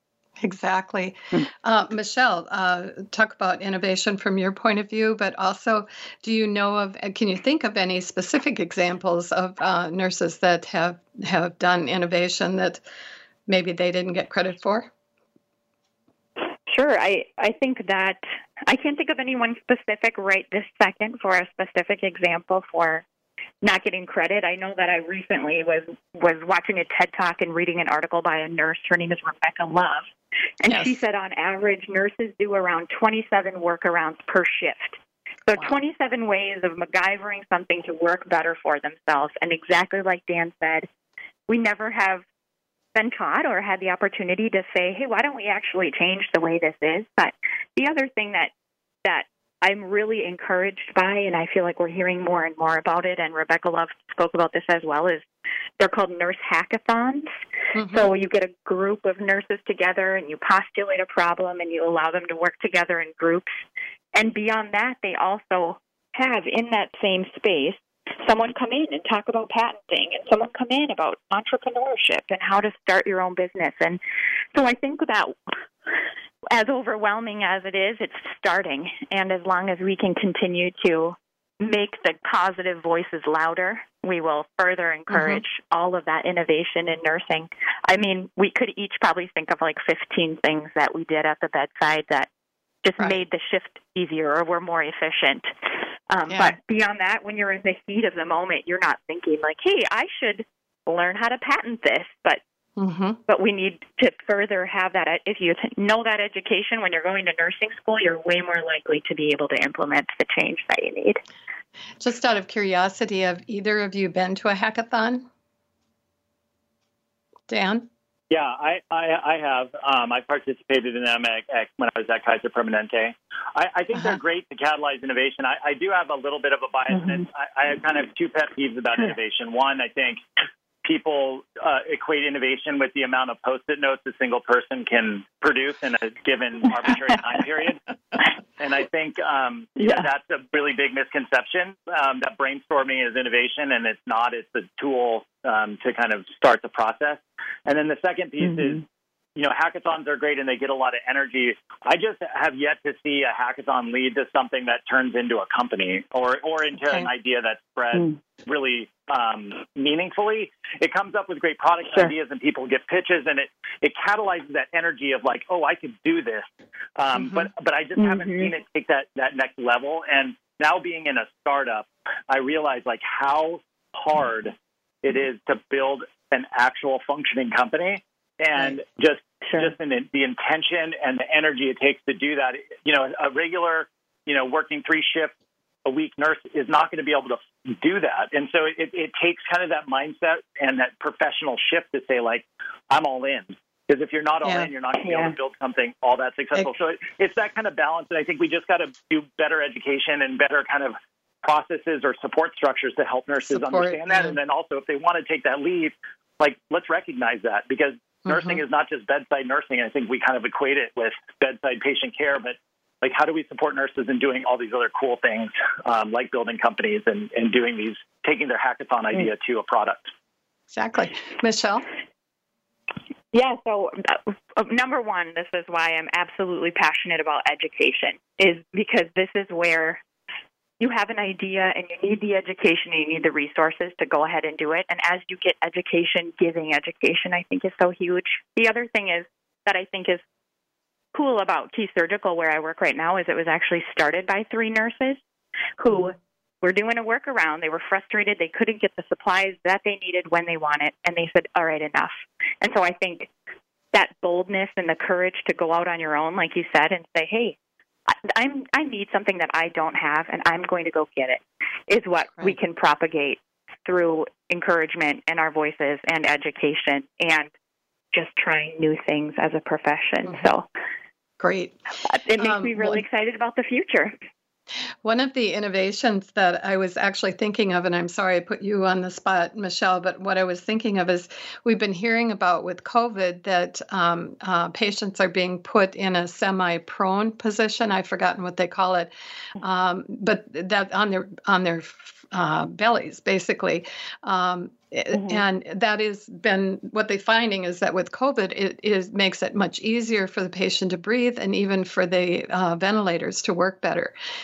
Exactly. Hmm. Uh, Michelle, uh, talk about innovation from your point of view, but also do you know of, can you think of any specific examples of uh, nurses that have, have done innovation that maybe they didn't get credit for? Sure. I, I think that I can't think of anyone specific right this second for a specific example for not getting credit. I know that I recently was was watching a TED Talk and reading an article by a nurse. Her name is Rebecca Love, and yes. she said on average nurses do around 27 workarounds per shift. So wow. 27 ways of MacGyvering something to work better for themselves. And exactly like Dan said, we never have been taught or had the opportunity to say, "Hey, why don't we actually change the way this is?" But the other thing that that I'm really encouraged by, and I feel like we're hearing more and more about it. And Rebecca Love spoke about this as well. Is they're called nurse hackathons. Mm-hmm. So you get a group of nurses together, and you postulate a problem, and you allow them to work together in groups. And beyond that, they also have in that same space someone come in and talk about patenting and someone come in about entrepreneurship and how to start your own business and so i think that as overwhelming as it is it's starting and as long as we can continue to make the positive voices louder we will further encourage mm-hmm. all of that innovation in nursing i mean we could each probably think of like 15 things that we did at the bedside that just right. made the shift easier or were more efficient Um, Yeah. But beyond that, when you're in the heat of the moment, you're not thinking like, "Hey, I should learn how to patent this." But hmm but we need to further have that. If you know that education when you're going to nursing school, you're way more likely to be able to implement the change that you need. Just out of curiosity, have either of you been to a hackathon? Dan? Yeah, I, I, I have. Um, I participated in them at, at, when I was at Kaiser Permanente. I, I think Uh-huh. they're great to catalyze innovation. I, I do have a little bit of a bias. Mhm. I, I have kind of two pet peeves about innovation. One, I think people uh, equate innovation with the amount of post-it notes a single person can produce in a given arbitrary time period. And I think um, Yeah. that's a really big misconception um, that brainstorming is innovation, and it's not. It's a tool um, to kind of start the process. And then the second piece Mhm. is, you know, hackathons are great and they get a lot of energy. I just have yet to see a hackathon lead to something that turns into a company or or into Okay. an idea that spreads Mm. really um, meaningfully. It comes up with great product Sure. ideas and people get pitches and it it catalyzes that energy of like, oh, I could do this. Um, Mhm. But but I just haven't Mhm. seen it take that that next level. And now being in a startup, I realize like how hard it is to build an actual functioning company and just Sure. just in the, the intention and the energy it takes to do that. You know, a regular, you know, working three shifts a week nurse is not going to be able to do that. And so it, it takes kind of that mindset and that professional shift to say, like, I'm all in. Because if you're not all Yeah. in, you're not going to be Yeah. able to build something all that successful. So it, it's that kind of balance. And I think we just got to do better education and better kind of processes or support structures to help nurses Support, understand that. yeah. And then also, if they want to take that leave, like, let's recognize that because nursing Mhm. is not just bedside nursing. I think we kind of equate it with bedside patient care, but like how do we support nurses in doing all these other cool things, um, like building companies and, and doing these, taking their hackathon idea to a product? Exactly. Michelle? Yeah, so uh, uh, number one, this is why I'm absolutely passionate about education, is because this is where you have an idea and you need the education and you need the resources to go ahead and do it. And as you get education, giving education, I think is so huge. The other thing is that I think is cool about Key Surgical, where I work right now, is it was actually started by three nurses who were doing a workaround. They were frustrated. They couldn't get the supplies that they needed when they wanted. And they said, all right, enough. And so I think that boldness and the courage to go out on your own, like you said, and say, hey, I'm I need something that I don't have, and I'm going to go get it, is what we can propagate through encouragement and our voices and education and just trying new things as a profession. Mhm. So Great. it makes Um, me really one- excited about the future. One of the innovations that I was actually thinking of, and I'm sorry I put you on the spot, Michelle, but what I was thinking of is we've been hearing about with COVID that um, uh, patients are being put in a semi prone position. I've forgotten what they call it, um, but that on their on their uh, bellies, basically. Um, Mhm. And that has been what they're finding is that with COVID, it is makes it much easier for the patient to breathe and even for the uh, ventilators to work better.